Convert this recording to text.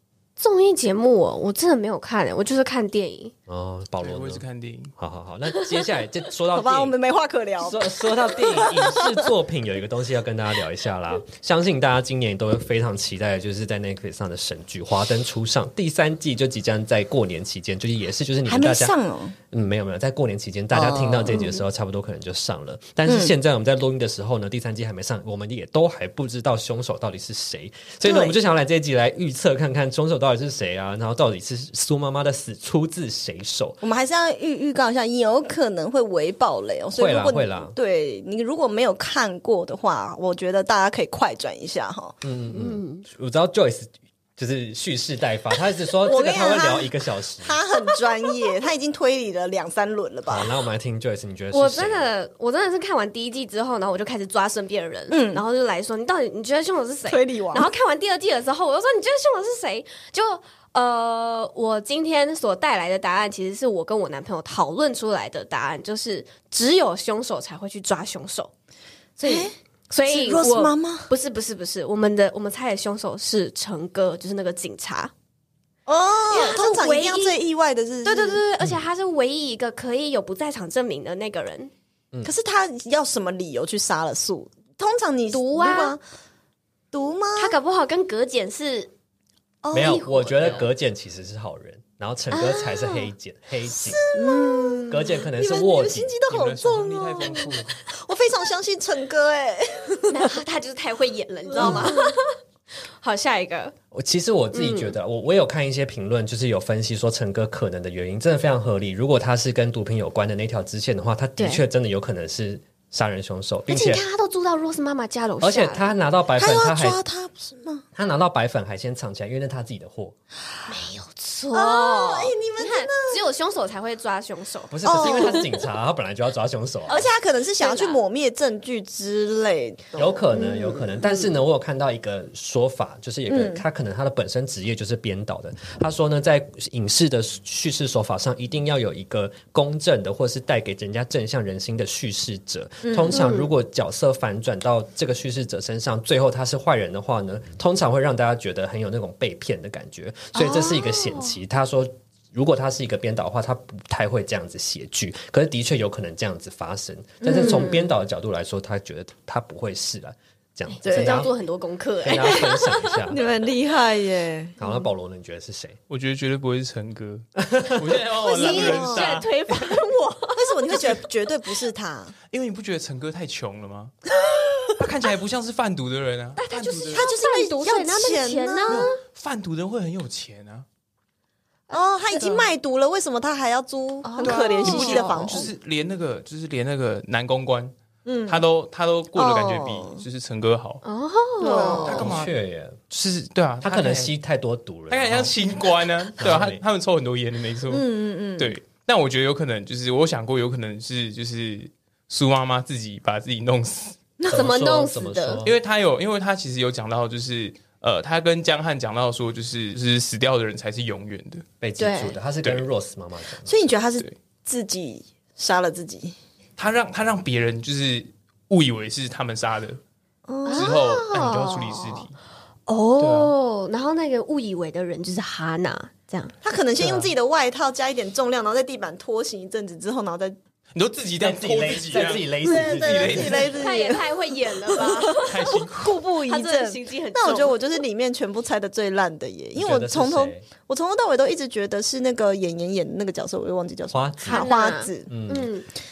综艺节目哦，我真的没有看，我就是看电影。啊哦，保对罗我也是呢？看电影，好好好，那接下来就说到好吧，电我影们没话可聊。说说到电影影视作品，有一个东西要跟大家聊一下啦。 相信大家今年都非常期待，就是在 Netflix 上的神剧《华灯初上》第三季，就即将在过年期间，就是也是就是你还们大没家上哦，嗯，没有没有，在过年期间，大家听到这集的时候，差不多可能就上了。但是现在我们在录音的时候呢，第三季还没上，我们也都还不知道凶手到底是谁，所以呢，对我们就想要来这一集来预测看看凶手到底是谁啊，然后到底是苏妈妈的死出自谁手？我们还是要预预告一下，有可能会微爆雷哦。所会以啦如果会你啦对你如果没有看过的话，我觉得大家可以快转一下哈。我知道 Joyce 就是蓄势待发。他一直说这我个跟你他会讲聊他一个小时。他很专业，他已经推理了两三轮了好，吧？那我们来听 Joyce，你觉得是我谁啊真的，我真的是看完第一季之后，然后我就开始抓身边的人，嗯，然后就来说，你到底你觉得凶手是谁？推理王然后看完第二季的时候，我就说，你觉得凶手是谁？就呃，我今天所带来的答案，其实是我跟我男朋友讨论出来的答案，就是只有凶手才会去抓凶手，所以。所以是我， Rose 妈妈不是不是不是，我们的我们猜的凶手是陈哥，就是那个警察。哦因为他，是通常一定要唯一最意外的是，对对对。对，嗯而且他是唯一一个可以有不在场证明的那个人。嗯可是他要什么理由去杀了素？通常你毒啊如果，毒吗？他搞不好跟葛简是 哦没有一，伙我觉得的葛简其实是好人，然后陈哥才是黑警，黑警。葛简可能你是们啊你卧们底心。机都好重你哦！们的想象力太丰富了。我非常相信陈哥哎，那他就是太会演了，你知道吗？ 好，下一个，我其实我自己觉得，嗯我我有看一些评论，就是有分析说陈哥可能的原因，真的非常合理。如果他是跟毒品有关的那条支线的话，他的对确真的有可能是杀人凶手，而并且且你看他都住到 Rose 妈妈家楼下，而且他拿到白粉他，又他要还抓他不是吗？他拿到白粉还先藏起来，因为那是他自己的货。错，哦哎你们看，只有凶手才会抓凶手，不是，可是因为他是警 察，他本来就要抓凶手啊、哦而且他可能是想要去抹灭证据之类的。有可嗯能，有可能。但是呢，我有看到一个说法，就是有一个他可能他的本身职业就是编导的。他说呢，在影视的叙事手法上，一定要有一个公正的，或是带给人家正向人心的叙事者。嗯通常，如果角色反转到这个叙事者身上，最后他是坏人的话呢，通常会让大家觉得很有那种被骗的感觉。所以这哦是一个险棋。他说。如果他是一个编导的话，他不太会这样子写剧，可是的确有可能这样子发生。但是从编导的角度来说，他觉得他不会是啊，这样子对这跟大要家做很多功课、跟哎，大家分享一下。们很厉害 耶！好，那保罗呢，你觉得是谁？我觉得绝对不会是陈哥，我现在要往你狼一人直在杀，推 翻我，为什么你会觉得绝对不是他？因为你不觉得陈哥太穷了吗？他看起来不像是贩毒的人啊，贩毒的人他就是因为所以拿那要个钱钱呢、啊贩毒的人会很有钱啊，哦，他已经卖毒了，为什么他还要租很可怜兮兮的房就子？是连那个就是连那个男公关，嗯，他都他都过得感觉哦比就是陈哥好，啊哦，他干的嘛？确耶，就是对啊，他可能看起来吸太多毒了，他很然像后清官 呢、对啊，然后他你他们抽很多烟的，没错。嗯嗯嗯，对。但我觉得有可能就是，我有想过有可能是就是苏妈妈自己把自己弄死，那怎么说弄怎死么的说？因为她有，因为她其实有讲到就是。呃，她跟江汉讲到说，就是就是死掉的人才是永远的，被记住的。他是跟 Rose 妈妈讲的，所以你觉得他是对自己杀了自己？她让她让别人就是误以为是他们杀的，之后那、你就要处理尸体。哦，然后那个误以为的人就是哈娜，这样他可能先用自己的外套加一点重量，然后在地板拖行一阵子之后，然后再你都自己这在样自拖己勒，自己这啊在样，自己勒死自己。自己勒自他也己，太会演了 吧？太辛苦。故步一他真的阵心。机很重。那我觉得我就是里面全部猜的最烂的耶，你因为觉我得是从头谁我从头到尾都一直觉得是那个演演演的那个角色，我又忘记叫什么花子哈花子，嗯，